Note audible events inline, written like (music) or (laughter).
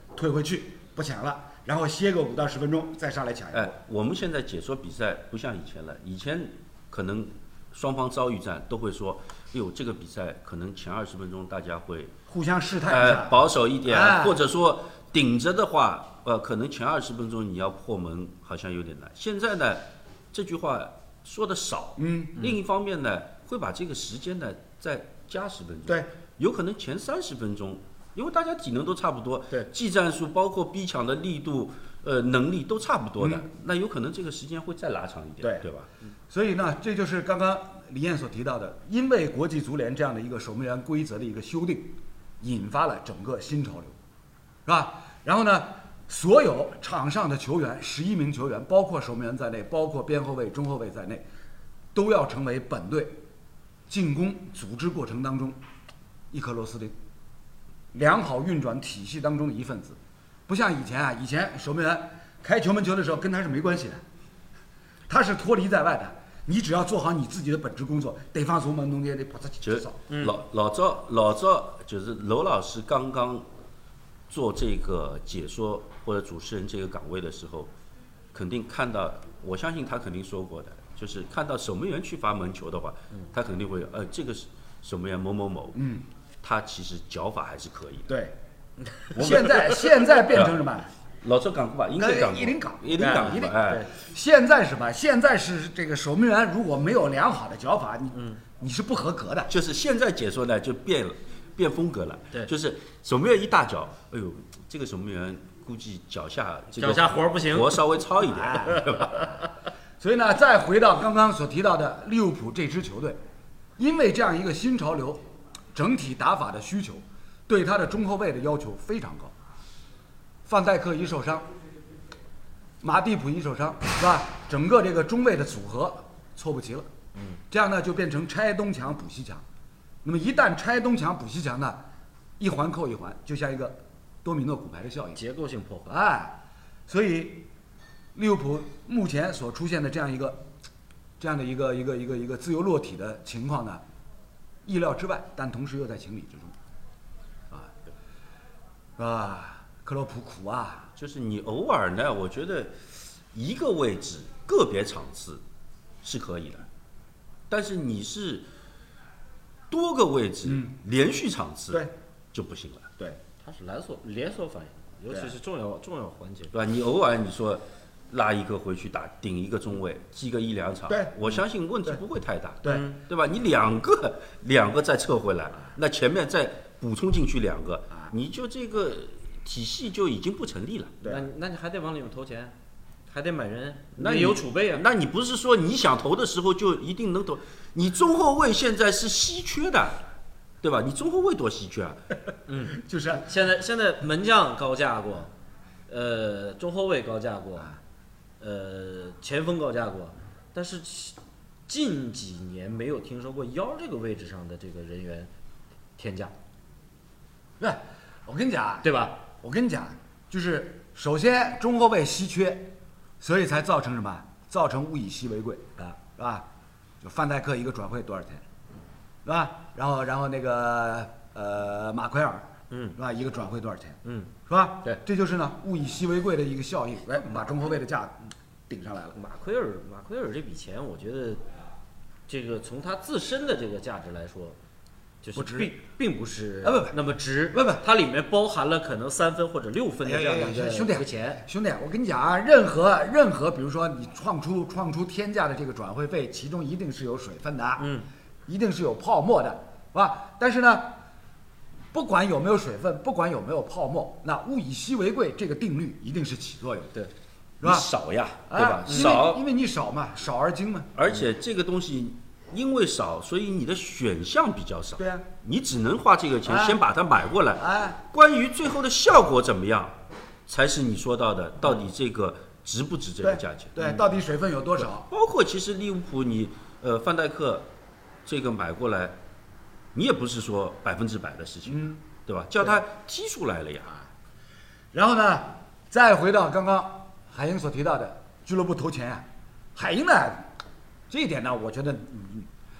退回去不抢了，然后歇个五到十分钟再上来抢一波。哎，我们现在解说比赛不像以前了，以前可能双方遭遇战都会说，哎呦，这个比赛可能前二十分钟大家会互相试探一下。呃保守一点，哎或者说顶着的话，呃，可能前二十分钟你要破门好像有点难。现在呢，这句话说的少，嗯，另一方面呢，会把这个时间呢再加十分钟，对，有可能前三十分钟，因为大家体能都差不多，对，技战术包括逼抢的力度。呃，能力都差不多的，那有可能这个时间会再拉长一点，嗯对对吧？所以呢，这就是刚刚李燕所提到的，因为国际足联这样的一个守门员规则的一个修订，引发了整个新潮流，是吧？然后呢，所有场上的球员，十一名球员，包括守门员在内，包括边后卫、中后卫在内，都要成为本队进攻组织过程当中一颗螺丝钉，良好运转体系当中的一份子。不像以前啊，以前守门员开球门球的时候跟他是没关系的，他是脱离在外的。你只要做好你自己的本职工作，对方从门中间得把他就击是扫。老老赵老赵就是娄老师刚刚做这个解说或者主持人这个岗位的时候，肯定看到，我相信他肯定说过的，就是看到守门员去罚门球的话，他肯定会呃这个是守门员某某某，嗯，他其实脚法还是可以的。对，现在现在变成什么？老赵讲过吧？应该讲过，呃一定讲一定讲一过，定哎，现在是什么？现在是这个守门员如果没有良好的脚法，你、你是不合格的。就是现在解说呢就变了，变风格了。对就是守门员一大脚，哎呦，这个守门员估计脚下这个脚下活儿不行哎活稍微糙一点。所以呢，再回到刚刚所提到的利物浦这支球队，因为这样一个新潮流，整体打法的需求，对他的中后卫的要求非常高。范戴克一受伤，马蒂普一受伤，是吧？整个这个中卫的组合凑不齐了。嗯，这样呢就变成拆东墙补西墙。那么一旦拆东墙补西墙呢，一环扣一环，就像一个多米诺骨牌的效应。结构性破坏。哎，所以利物浦目前所出现的这样一个这样的一个一个一个一个自由落体的情况呢，意料之外，但同时又在情理之中，啊，啊，克洛普苦啊， (laughs) 就是你偶尔呢，我觉得一个位置个别场次是可以的，但是你是多个位置、嗯连续场次对就不行了。对，它是连锁连锁反应，尤其对是重要重要环节。对吧？你偶尔你说拉一个回去打顶一个中卫，击个一两场，对我相信问题对不会太大，对嗯对吧？你两个两个再撤回来，那前面再补充进去两个，你就这个体系就已经不成立了。对那你那你还得往里面投钱，还得买人，那你你有储备啊。那你不是说你想投的时候就一定能投？你中后卫现在是稀缺的，对吧？你中后卫多稀缺啊！就是啊现在现在门将高价过，呃，中后卫高价过，呃，前锋高价过，但是其近几年没有听说过腰这个位置上的这个人员天价，对，我跟你讲啊，对吧？我跟你讲，就是首先中后卫稀缺，所以才造成什么？造成物以稀为贵啊，是吧？就范戴克一个转会多少钱，是吧？然后然后那个呃马奎尔，嗯，是吧？一个转会多少钱，嗯，是吧？对这就是呢物以稀为贵的一个效应，来把中后卫的价顶上来了。马奎尔马奎尔这笔钱，我觉得这个从他自身的这个价值来说。就不是值并并不是啊不不那么值，不不哎它里面包含了可能三分或者六分的这样的一个兄弟一个钱，，兄弟，我跟你讲啊，任何任何，比如说你创出创出天价的这个转会费，其中一定是有水分的，啊嗯，一定是有泡沫的，是吧？但是呢，不管有没有水分，不管有没有泡沫，那物以稀为贵这个定律一定是起作用的，对，是吧？你少呀，对哎吧？，因为少因，为你少嘛，少而精嘛，而且这个东西因为少，所以你的选项比较少。对啊呀、你只能花这个钱哎先把它买过来。哎，关于最后的效果怎么样，才是你说到的，到底这个值不值这个对价钱？嗯对，到底水分有多少？包括其实利物浦你呃范戴克这个买过来，你也不是说百分之百的事情，嗯，对吧？叫他踢出来了呀，然后呢，再回到刚刚海英所提到的俱乐部投钱啊，海英呢，这一点呢，我觉得，嗯，